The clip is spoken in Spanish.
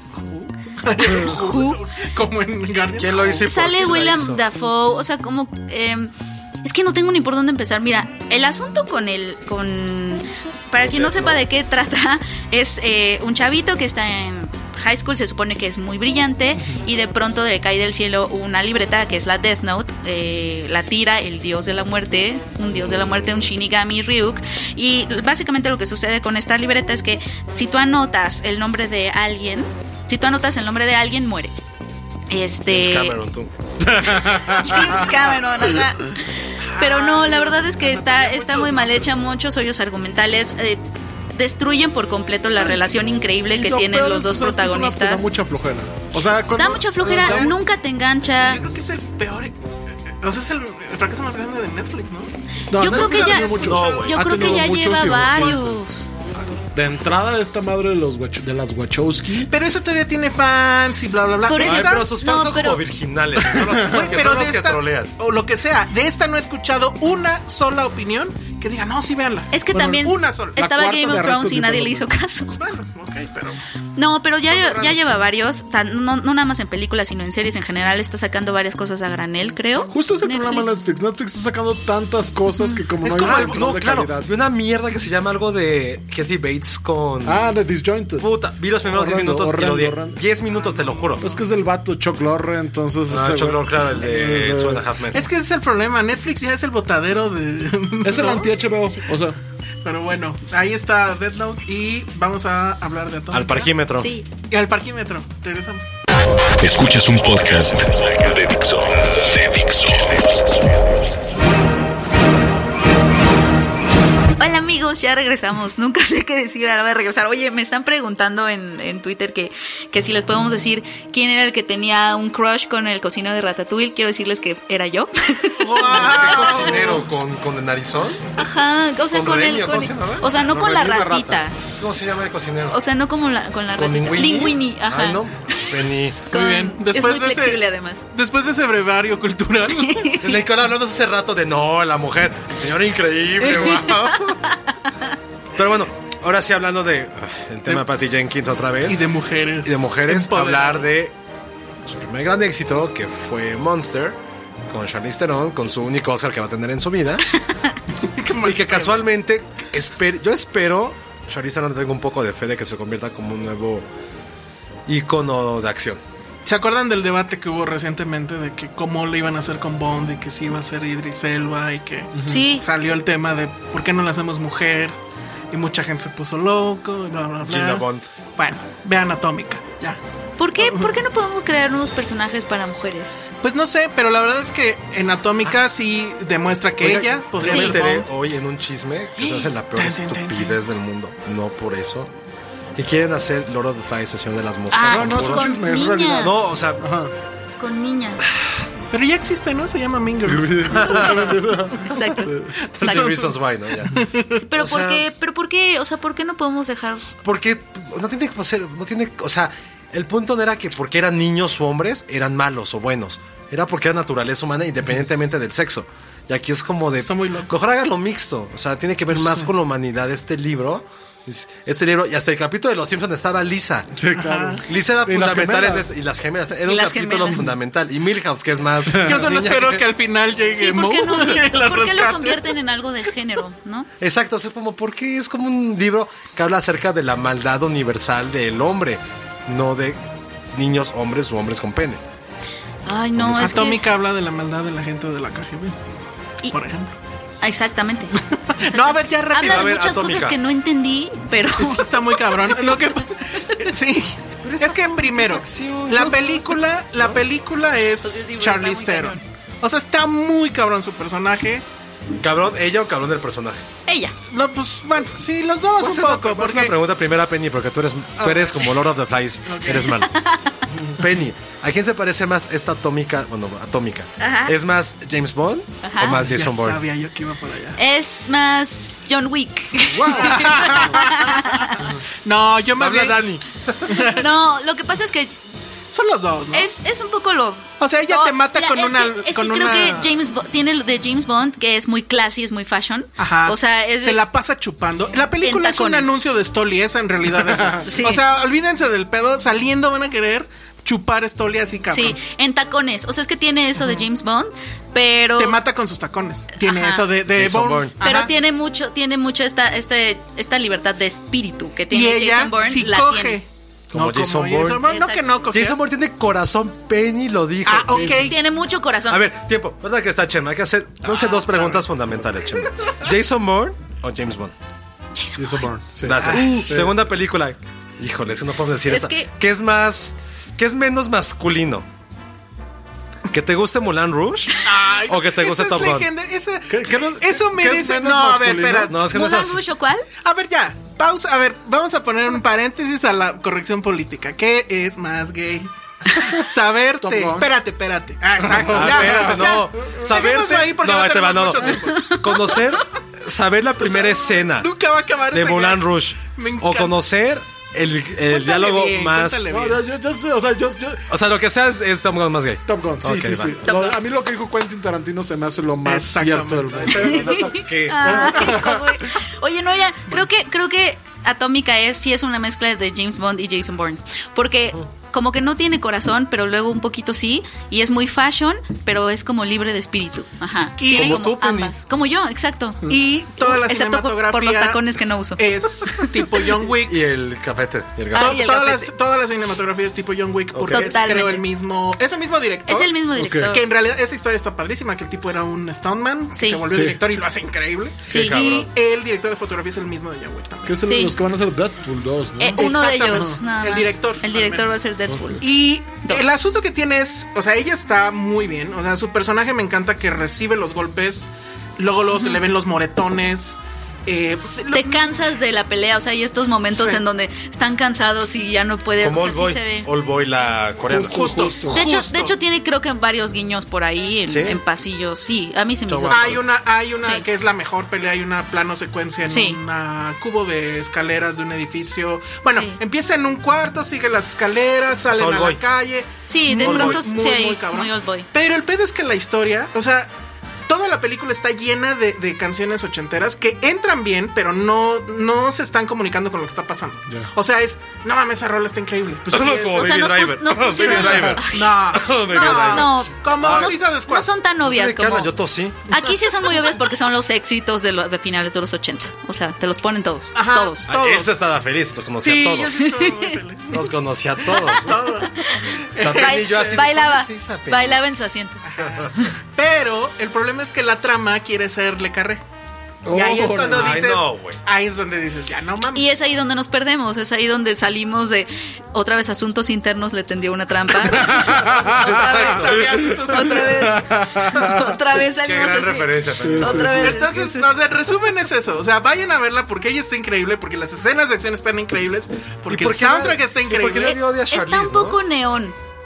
Como en Guardians. ¿Quién lo hizo? y por Sale quién lo William hizo? Dafoe, o sea, como... eh, es que no tengo ni por dónde empezar. Mira, el asunto con el... con Para quien no sepa de qué trata, es eh, un chavito que está en high school, se supone que es muy brillante, y de pronto le cae del cielo una libreta que es la Death Note, eh, la tira el dios de la muerte, un dios de la muerte, un Shinigami Ryuk, y básicamente lo que sucede con esta libreta es que si tú anotas el nombre de alguien, si tú anotas el nombre de alguien, muere. Este... Cameron, tú. James Cameron, ajá. Pero no, la verdad es que está, está muy mal hecha, muchos hoyos argumentales. eh, destruyen por completo la relación increíble que Lo tienen peor es los dos que sabes que es una que Da protagonistas. mucha flojera. O sea, cuando- Da mucha flojera, da- nunca te engancha. Yo creo que es el peor. eh, O sea, es el fracaso más grande de Netflix, ¿no? No, Yo creo Netflix que ha ya, tenido muchos. yo Ha creo que tenido ya muchos lleva y varios. De entrada, esta madre de, los Wach- de las Wachowski. Pero eso todavía tiene fans y bla, bla, bla. Por Esta- Ay, Esta- Eh, pero sus fans no, son pero- como virginales. que Son los Güey, que, pero son de los que esta- trolean. O lo que sea. De esta no he escuchado una sola opinión que diga, no, sí, véanla. Es que Bueno, también Una sola. La estaba cuarta Game de of Arrested Thrones y nadie le hizo caso. Bueno, ok, pero. No, pero ya, ya lleva varios. o sea, no, no nada más en películas, sino en series en general. Está sacando varias cosas a granel, creo. Justo es el Netflix. programa Netflix. Netflix está sacando tantas cosas que como Es no hay como un algo, control no, de claro. calidad. Vi una mierda que se llama algo de Kathy Bates con. Ah, de Disjointed. Puta, vi los primeros 10 Horrendo, minutos horrendo, y lo odié. horrendo. 10 minutos, te lo juro. Es que es del vato Chuck Lorre, entonces. Ah, ese Chuck güey- Lorre, claro, el de Eh, Two and a Half Men. Es que ese es el problema. Netflix ya es el botadero de. Es el ¿no? anti-HBO. O sea, Pero bueno, ahí está Dead Note y vamos a hablar de todo. Al parquímetro. Sí. Y al parquímetro. Regresamos. Escuchas un podcast de Dixo. De Dixo. Hola amigos, ya regresamos. Nunca sé qué decir a la hora de regresar. Oye, me están preguntando en, en Twitter que, que si les podemos decir quién era el que tenía un crush con el cocino de Ratatouille. Quiero decirles que era yo. ¿Qué cocinero con, con el narizón? Ajá, o sea, ¿Con con, el. Remy, o con- cómo se llamaba? o sea, no Con con la Remy la rata. ratita. ¿Cómo se llama el cocinero? O sea, no como la, con la ¿Con ratita. Linguini? Linguini, ajá. Ay, no. Vení. Con- Muy bien. es Después muy de ese- flexible además. Después de ese brevario cultural. Le que hablamos hace rato de no, la mujer. Señora increíble, wow. Pero bueno, ahora sí hablando de ah, el tema de Patty Jenkins otra vez. y de mujeres. y de mujeres, Empoderadas. hablar de su primer gran éxito, que fue Monster, con Charlize Theron, con su único Oscar que va a tener en su vida. y que casualmente, esper- yo espero, Charlize Theron tengo un poco de fe de que se convierta como un nuevo ícono de acción. ¿Se acuerdan del debate que hubo recientemente de que cómo le iban a hacer con Bond y que si iba a ser Idris Elba y que Sí. salió el tema de por qué no la hacemos mujer? Y mucha gente se puso loco y bla, bla, bla. Gilda Bond. Bueno, vean Atómica, ya. ¿Por qué, ¿Por qué no podemos crear nuevos personajes para mujeres? Pues no sé, pero la verdad es que en Atómica sí demuestra que Oiga, ella podría ya me ser enteré Bond. hoy en un chisme que se hace la peor Tan, tan, tan, estupidez del mundo. No por eso. Y quieren hacer Lord of the Flies, Señor de las Moscas. Ah, con no, puro- es un con chisme, es niñas. realidad. no, o sea, Con niñas. Pero ya existe, ¿no? Se llama Mean Girls. Exacto. 30 Exacto. Reasons Why, ¿no? Ya. Sí, pero O por sea- qué, pero por qué, o sea, ¿por qué no podemos dejar? Porque no tiene que ser, no tiene, o sea, el punto no era que porque eran niños o hombres eran malos o buenos. Era porque era naturaleza humana independientemente del sexo. Y aquí es como de... Está muy loco. Mejor hágalo mixto. O sea, tiene que ver más con la humanidad este libro. Es- Este libro, y hasta el capítulo de Los Simpsons estaba Lisa. sí, claro. Lisa era Y las fundamental en gemelas. eso- y las gemelas. Era Y un las capítulo gemelas. fundamental. Y Milhouse, que es más... Yo solo espero que... al final llegue Sí, ¿por qué no? Moe y la ¿Por qué lo rescate. convierten en algo de género, no? Exacto, o sea, como porque es como un libro que habla acerca de la maldad universal del hombre, no de niños, hombres o hombres con pene. Ay, no, es Atómica que habla de la maldad de la gente de la KGB, Y- por ejemplo. Ah, exactamente. No, a ver, ya rápido, Habla a de ver, muchas Atómica. cosas que no entendí, pero Sí, está muy cabrón. Lo que pasa- sí. Pero es, es que acción, primero, es acción, la ¿no? película, la película es Entonces, digo, Charlize está muy Theron. cabrón. O sea, está muy cabrón su personaje. ¿Cabrón ella o cabrón del personaje? ella. No, pues bueno, sí, los dos Pues un Porque... poco. una Porque Ah. pregunta primera, Penny, porque tú eres, tú eres como Lord of the Flies, eres malo. Penny, ¿a quién se parece más esta atómica? Bueno, atómica. Ajá. ¿Es más James Bond Ajá. o más ya Jason Bourne? sabía yo que iba por allá. Es más John Wick. No, yo más Habla bien- Dani. No, lo que pasa es que Son los dos, ¿no? Es, es un poco los. O sea, ella no, te mata la- con es una- que- es con que una- creo que James Bo- tiene lo de James Bond, que es muy classy, es muy fashion. Ajá. O sea, es. se la pasa chupando. La película es un Pentacones. anuncio de Stoli, esa en realidad eso. Sí. O sea, olvídense del pedo, saliendo van a querer chupar Stoli así cabrón. Sí, en tacones. O sea, es que tiene eso de James Bond, pero. Te mata con sus tacones. Tiene Ajá. eso de, de Jason Bourne. Bourne. Pero Ajá. tiene mucho, tiene mucho esta, este, esta libertad de espíritu que tiene y ella Jason Bourne. sí la coge. tiene. Como Jason Bourne. No que no Exacto. coge. Jason Bourne tiene corazón, Penny lo dijo. Ah, ok. Tiene mucho corazón. A ver, tiempo. ¿Verdad que está Chema? Hay que hacer, no Ah, sé, dos preguntas fundamentales, Chema. ¿Jason Bourne o James Bond? Jason Jason Bourne. sí. Gracias. Ah, Uh, sí. Segunda película. Híjole, eso no podemos decir Es esta. que- ¿Qué es más. ¿Qué es menos masculino? ¿Que te guste Mulan Rouge? Ay, ¿O que te gusta esa Top es Gun? legendaria, esa- ¿Qué- qué no- eso qué es merece. menos No, a ver, masculino? espera. No, es que no es ¿Mulan así. Rouge o cuál? A ver, ya. Pausa. A ver, vamos a poner un paréntesis a la corrección política. ¿Qué es más gay? Top Saberte. Gun. Espérate, espérate. Ah, exacto. Ah, ya, espérate, ya. no. Saberte. Dejémoslo ahí porque no, ahí te va, tenemos no, mucho no. tiempo. Conocer. Saber la primera escena Nunca va a acabar de ese Mulan gag. Rouge. Me O encanta. conocer el, el Cuéntale diálogo bien, más. cuéntale bien. No, yo, yo- yo sé, o sea, yo, yo- O sea, lo que sea es, es Top Gun más gay. Top Gun, sí, Ok, sí, va. sí. Lo- a mí lo que dijo Quentin Tarantino se me hace lo más Exactamente. cierto del mundo. ¿Qué? Ah. Ay, Josué. Oye, no, ya, creo que, creo que Atómica es, sí es una mezcla de James Bond y Jason Bourne. Porque como que no tiene corazón, pero luego un poquito sí, y es muy fashion, pero es como libre de espíritu. Ajá. Y- Tiene Como tú, Penny. ambas. Como yo, exacto. Y toda la Excepto por- cinematografía. por los tacones que no uso. Es tipo John Wick. Y el cafete. Y el Ah, cafete. y el todas, gafete. las, todas las cinematografías tipo John Wick, porque es Totalmente. creo el mismo. Es el mismo director. Es el mismo director. Que en realidad esa historia está padrísima, que el tipo era un stuntman, Sí. se volvió Sí. director y lo hace increíble. Sí. Qué Y cabrón. el director de fotografía es el mismo de John Wick también. Que es el- Ah, Sí. los que van a hacer Deadpool 2, ¿no? Eh, uno de Exactamente. ellos, nada El más. director, El director al va a ser Deadpool. Y Dos. el asunto que tiene es, o sea, ella está muy bien, o sea, su personaje me encanta que recibe los golpes, luego luego se le ven los moretones. eh, lo- Te cansas de la pelea, o sea, hay estos momentos Sí. en donde están cansados y ya no pueden. Como o sea, Old sí Boy. se ve. Old Boy, la coreana. justo, De hecho, justo. de hecho tiene creo que varios guiños por ahí en, Sí. en pasillos, sí. A mí se me hizo. Hay una, hay una Sí. que es la mejor pelea, hay una plano secuencia en Sí. un cubo de escaleras de un edificio. Bueno, Sí. empieza en un cuarto, sigue las escaleras, salen Soul a Boy. la calle. Sí, de Muy, pronto muy, sí hay cabrón. muy old boy. Pero el pedo es que la historia, o sea, toda la película está llena de, de canciones ochenteras que entran bien, pero no, no se están comunicando con lo que está pasando. O sea, es, no mames, esa rola está increíble. Pues Solo sí, es- como O sea, Baby nos, pus- Driver. nos Baby pusieron los- Driver. Ay, No, Baby no, Driver. No, Como no, Suicide Squad. no son tan obvias ¿Qué habla? como. Yo tosí. Aquí sí son muy obvias porque son los éxitos de, lo- de finales de los 80. O sea, te los ponen todos. Ajá. Todos. Ay, Él se estaba feliz, los conocía Sí, a yo todos. sí estoy muy feliz. Los conocía a todos. ¿no? Todos. También y yo así de, bailaba, ¿cuál es esa peli? bailaba en su asiento. Pero el problema es que la trama quiere ser Le Carré. y ahí es Oh, cuando no. Ay, dices. no, güey. ahí es donde dices, ya no mames. Y es ahí donde nos perdemos, es ahí donde salimos de otra vez asuntos internos le tendió una trampa. otra vez, otra vez, otra vez Qué salimos gran así. referencia. Fernando. Otra vez. Entonces, no, o sea, resumen es eso. O sea, vayan a verla porque ella está increíble, porque las escenas de acción están increíbles, porque el por qué la- soundtrack está y por qué increíble. Nadie odia a Está Charlize, un poco neón.